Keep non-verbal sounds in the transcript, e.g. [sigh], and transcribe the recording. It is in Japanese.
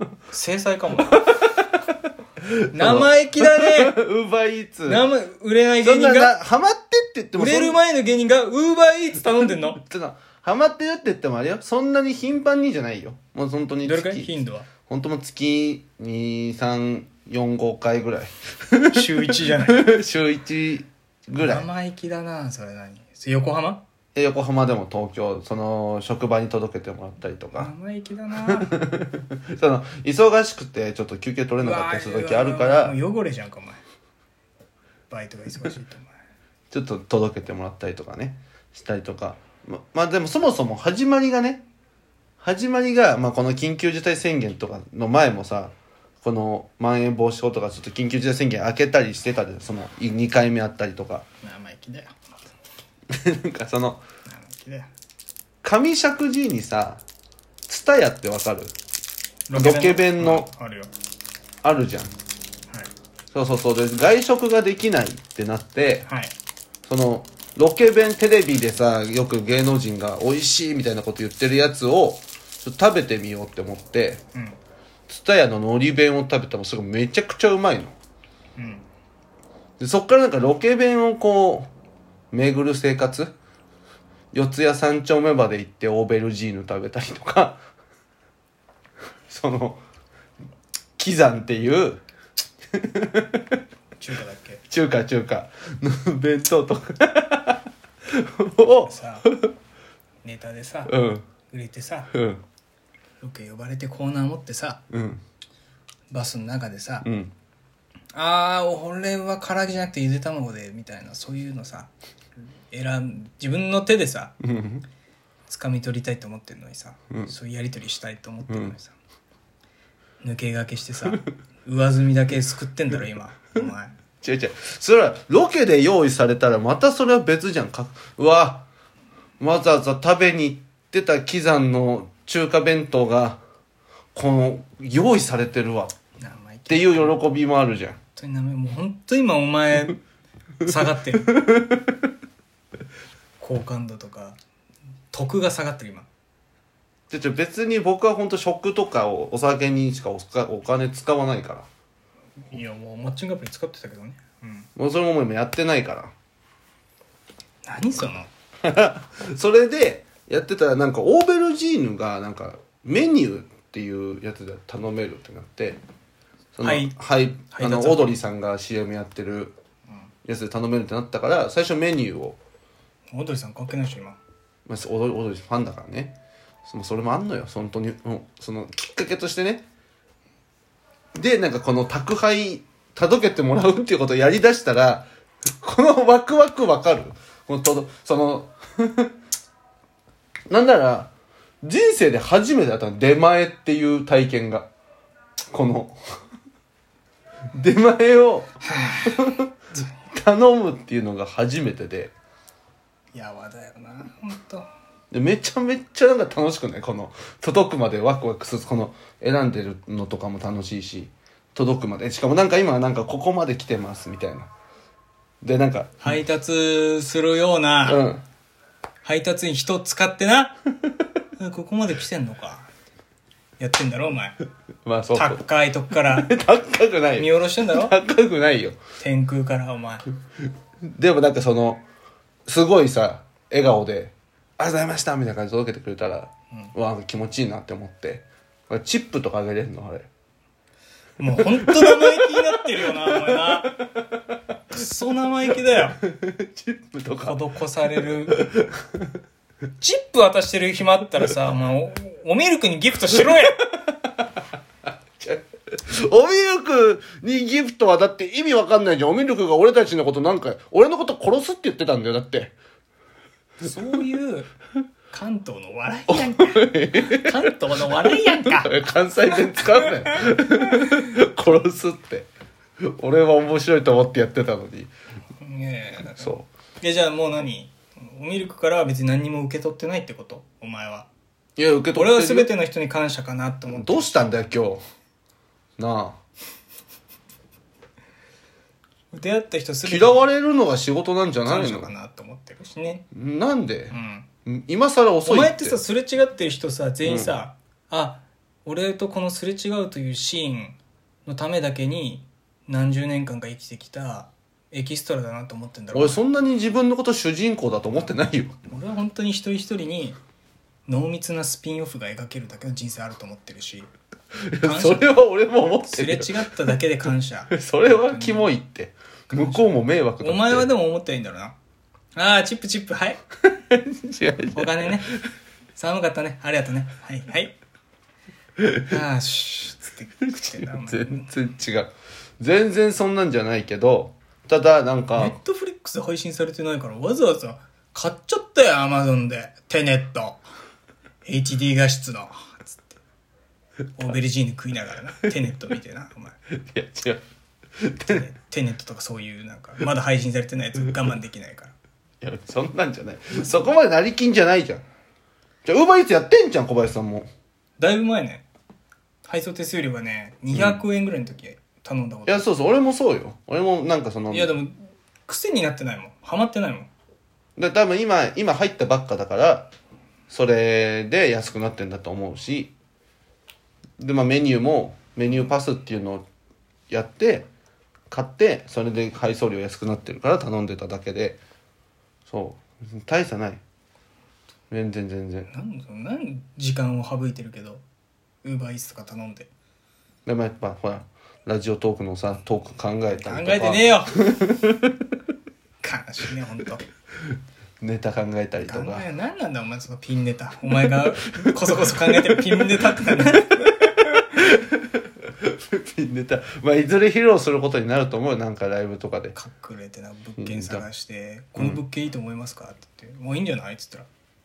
制 [laughs] 裁かも生意気だねウーバーイーツ生売れないそ芸ん人ながなハマってって言っても売れそるん前の芸人がウーバーイーツ頼んでんの [laughs] ちょっとハマってるって言ってもあれよそんなに頻繁にじゃないよもう本当にどれくらい頻度は本当もう月2345回ぐらい週1じゃ [laughs] ない週1ぐらい生意気だなそれ何それ横浜で横浜でも東京その職場に届けてもらったりとか、生意気 [laughs] だなうその忙しくてちょっと休憩取れなかったりする時あるからもう汚れじゃんかお前バイトが忙しいっておちょっと届けてもらったりとかねしたりとかままあでもそもそも始まりがね始まりが、まあ、この緊急事態宣言とかの前もさこのまん延防止法とかちょっと緊急事態宣言開けたりしてたでそのい2回目あったりとか [laughs] 前生意気だよなんかその生意気だよ上石寺にさ「ツタヤってわかるロロケ弁のあるよあるじゃんそうそうそうで外食ができないってなってはい、はい、そのロケ弁テレビでさよく芸能人が美味しいみたいなこと言ってるやつをちょっと食べてみようって思ってうん蔦屋の海苔弁を食べたらそれがめちゃくちゃうまいのうんでそっからなんかロケ弁をこう巡る生活四谷三丁目まで行ってオーベルジーヌ食べたりとか [laughs] その喜山っていう中華だっけ中華中華の弁当とか [laughs] おさネタでさうん売れてさうんロケ呼ばれてコーナー持ってさうんバスの中でさうん「ああ俺は唐揚げじゃなくてゆで卵で」みたいなそういうのさ選ん自分の手でさうん掴み取りたいと思ってるのにさ、うんそういうやり取りしたいと思ってるのにさ、抜け駆けしてさ上積みだけすくってんだろ今お前違う違うそれはロケで用意されたらまたそれは別じゃんかうわわざわざ食べに行ってた喜山の中華弁当がこの用意されてるわっ生意気ていう喜びもあるじゃん本当に名前もう本当今お前下がってる好感度とか得が下がってる今ちょちょ別に僕は本当食とかをお酒にしかおかお金使わないからいやもうマッチングアプリ使ってたけどね、うん、もうそれももう今やってないから何そのそれでやってたらなんかオーベルジーヌがなんかメニューっていうやつで頼めるってなってそのはいはいはいあのどうぞオードリーさんが CM やってるやつで頼めるってなったから最初メニューを、オードリーさん関係ないでしょ今まあ、オードリーオードリーファンだからねそのそれもあんのよ本当にうんそのきっかけとしてねでなんかこの宅配届けてもらうっていうことをやりだしたらこのワクワクわかるこのとどその [laughs] なんなら人生で初めてだったの出前っていう体験がこの [laughs] 出前を [laughs] 頼むっていうのが初めてでやわだよな本当でめちゃめちゃなんか楽しくないこの届くまでワクワクするこの選んでるのとかも楽しいし届くまでしかもなんか今はなんかここまで来てますみたいなでなんか配達するような、うん配達員人使ってな [laughs] ここまで来てんのかやってんだろお前まあそう高高いとこ [laughs] からくない見よ下ろしてんだろ高くないよ天空からお前でもなんかそのすごいさ笑顔で「ありがとうございました」みたいな感じで届けてくれたら、うわ気持ちいいなって思ってチップとかあげれるのあれもうほんと生意気になってるよなお前なクソ生意気 [laughs] だよチップとか施されるチップ渡してる暇あったらさお前おおミルクにギフトしろやおミルクにギフトはだって意味わかんないじゃん。おミルクが俺たちのことなんか、俺のこと殺すって言ってたんだよ、だって。そういう関東の笑いやんか関東の笑いや [laughs] んか関西弁使うな [laughs] よ。殺すって。俺は面白いと思ってやってたのに。ねえそえじゃあもう何おミルクからは別に何にも受け取ってないってことお前はう。いや、受け取俺っては全ての人に感謝かなと思ってどうしたんだよ、今日。な出会った人あ。全て嫌われるのが仕事なんじゃな感い謝のかなと思ってるしねなんでうん今更遅おいって。前ってさすれ違ってる人さ全員さ、あ俺とこのすれ違うというシーンのためだけに何十年間か生きてきたエキストラだなと思ってんだろ俺そんなに自分のこと主人公だと思ってないよ。俺は本当に一人一人に濃密なスピンオフが描けるだけの人生あると思ってるし感謝それは俺も思ってするれ違よ。っただけで [laughs] 感謝それはキモいって。向こうも迷惑だって。お前はでも思ってないんだろうなああチップチップはい [laughs] 違う違うお [laughs] 金ね寒かったねありがとうねはいはいああシュッつって口でなお前全然違う。全然そんなんじゃないけど、ただなんネかッ、トフリックス配信されてないからわざわざ買っちゃったよアマゾンでテネット HD 画質のつ [laughs] ってオーベルジーヌ食いながらなテネット見てなおい前や違う。テネテネットとかそういうなんかまだ配信されてないやつ我慢できないからいや、そんなんじゃない。そこまで成金じゃないじゃん。じゃあ、ウーバーイーツやってんじゃん、小林さんも。だいぶ前ね配送手数料がね200円ぐらいの時頼んだこいと、や、そうそう、俺もそうよ。俺もなんかその、いやでも癖になってないもんハマってないもんで多分今、今入ったばっかだから、それで安くなってんだと思うし、で、まあメニューも、メニューパスっていうのをやって、買って、それで配送料安くなってるから頼んでただけで、そう、大差ない。全然全然。なんなん時間を省いてるけどウーバーイーツとか頼んででもやっぱ、ほら、ラジオトークのさ、トーク考え考 [laughs] たりとか。えてねえよ悲しいねほんとネタ考えたり考とかえ何なんだお前そのピンネタお前がこそこそ考えてるピンネタって何だピ [laughs] ンネタ、まあ、いずれ披露することになると思うよなんかライブとかで隠れてな物件探して「この物件いいと思いますか?」って言って「もういいんじゃない?」っつったら